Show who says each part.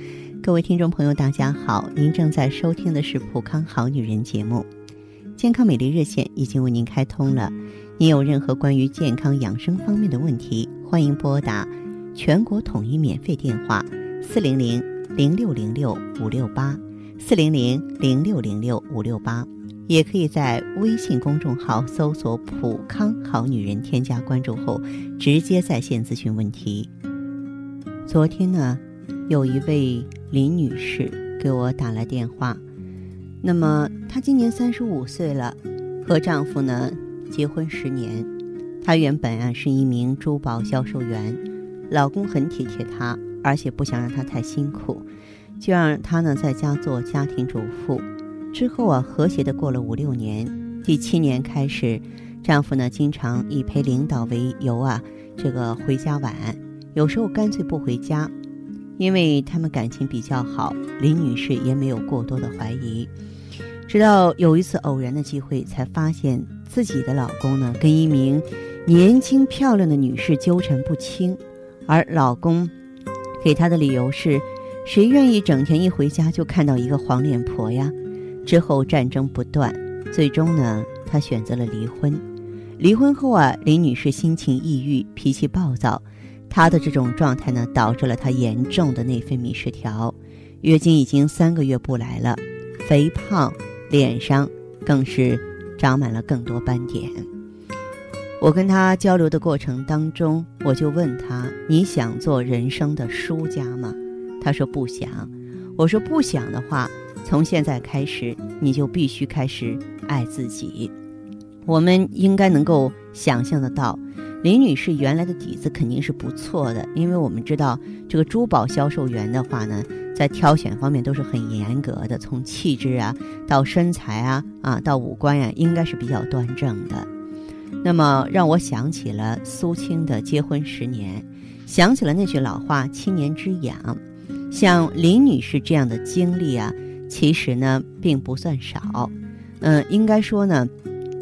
Speaker 1: 各位听众朋友，大家好，您正在收听的是《普康好女人》节目，健康美丽热线已经为您开通了。您有任何关于健康养生方面的问题，欢迎拨打全国统一免费电话四零零零六零六五六八四零零零六零六五六八，也可以在微信公众号搜索“普康好女人”，添加关注后直接在线咨询问题。昨天呢，有一位林女士给我打来电话，那么她今年三十五岁了，和丈夫呢。结婚十年，她原本啊是一名珠宝销售员，老公很体贴她，而且不想让她太辛苦，就让她呢在家做家庭主妇。之后啊，和谐的过了五六年，第七年开始，丈夫呢经常以陪领导为由啊，这个回家晚，有时候干脆不回家。因为他们感情比较好，林女士也没有过多的怀疑。直到有一次偶然的机会，才发现自己的老公呢跟一名年轻漂亮的女士纠缠不清，而老公给她的理由是：谁愿意整天一回家就看到一个黄脸婆呀？之后战争不断，最终呢，她选择了离婚。离婚后啊，林女士心情抑郁，脾气暴躁，她的这种状态呢，导致了她严重的内分泌失调，月经已经三个月不来了，肥胖。脸上更是长满了更多斑点。我跟他交流的过程当中，我就问他：“你想做人生的输家吗？”他说不想。我说不想的话，从现在开始你就必须开始爱自己。我们应该能够想象得到，林女士原来的底子肯定是不错的，因为我们知道这个珠宝销售员的话呢。在挑选方面都是很严格的，从气质啊到身材啊啊到五官呀、啊，应该是比较端正的。那么让我想起了苏青的《结婚十年》，想起了那句老话“七年之痒”。像林女士这样的经历啊，其实呢并不算少。嗯、呃，应该说呢，